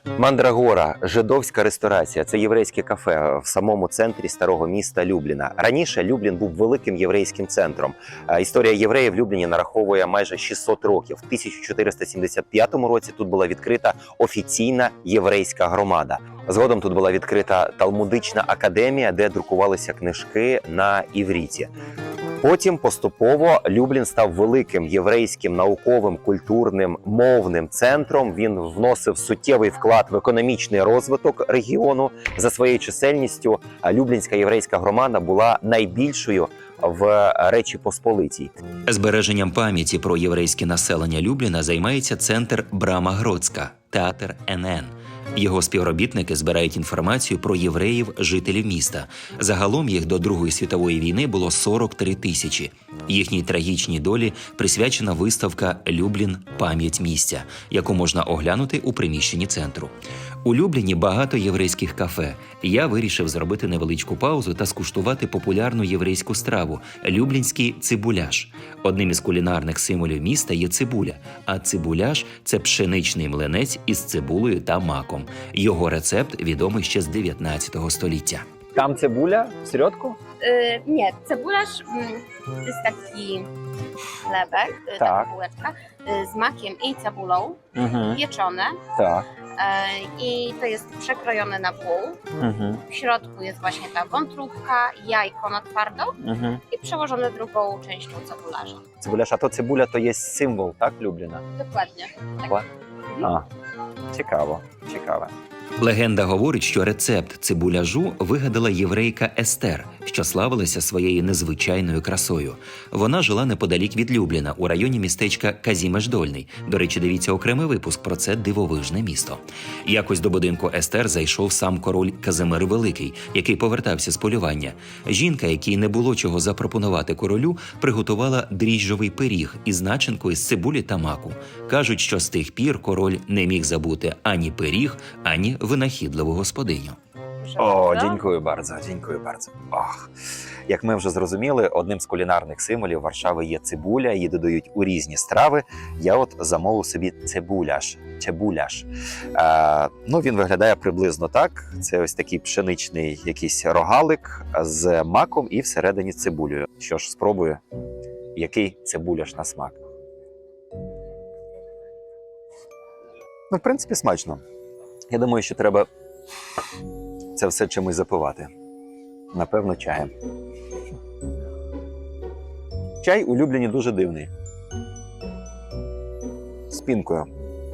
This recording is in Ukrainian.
Мандрагора, жидовська ресторація. Це єврейське кафе в самому центрі старого міста Любліна. Раніше Люблін був великим єврейським центром. Е, Історія євреїв Любліні нараховує майже 600 років. В 1475 році тут була відкрита офіційна єврейська громада. Згодом тут була відкрита Талмудична академія, де друкувалися книжки на івріті. Потім поступово Люблін став великим єврейським науковим, культурним, мовним центром. Він вносив суттєвий вклад в економічний розвиток регіону. За своєю чисельністю а Люблінська єврейська громада була найбільшою в Речі Посполитій. Збереженням пам'яті про єврейське населення Любліна займається центр Брама Гроцька, театр НН. Його співробітники збирають інформацію про євреїв, жителів міста. Загалом їх до Другої світової війни було 43 тисячі. Їхній трагічній долі присвячена виставка Люблін пам'ять місця, яку можна оглянути у приміщенні центру. У Любліні багато єврейських кафе. Я вирішив зробити невеличку паузу та скуштувати популярну єврейську страву люблінський цибуляш. Одним із кулінарних символів міста є цибуля, а цибуляш це пшеничний млинець із цибулею та маком. часом. Його рецепт відомий ще з 19 століття. Там цибуля в середку? Yy, nie, cebulasz to jest taki chlebek, Tak. z makiem i cebulą, Mhm. Tak. i to jest przekrojone na pół. W środku jest właśnie ta wątróbka, jajko na twardo i przełożone drugą częścią cebularza. Цибуляш, а то цибуля то є символ, так, Любліна? Dokładnie. Ła- цікаво, цікаве. Легенда говорить, що рецепт цибуляжу вигадала єврейка Естер, що славилася своєю незвичайною красою. Вона жила неподалік від Любліна у районі містечка Казімеш-Дольний. До речі, дивіться окремий випуск про це дивовижне місто. Якось до будинку Естер зайшов сам король Казимир Великий, який повертався з полювання. Жінка, якій не було чого запропонувати королю, приготувала дріжджовий пиріг із начинкою з цибулі та маку. Кажуть, що з тих пір король не міг забути ані пиріг, ані винахідливу господиню. О, дякую bardzo, дякую bardzo. Ох. Як ми вже зрозуміли, одним з кулінарних символів Варшави є цибуля, її додають у різні страви. Я от замовив собі цибуляш. Цибуляш. Е, ну, він виглядає приблизно так. Це ось такий пшеничний якийсь рогалик з маком і всередині цибулею. Що ж, спробую, який цибуляш на смак. Ну, в принципі, смачно. Я думаю, що треба це все чимось запивати. Напевно, чаєм. Чай улюблені дуже дивний. З пінкою.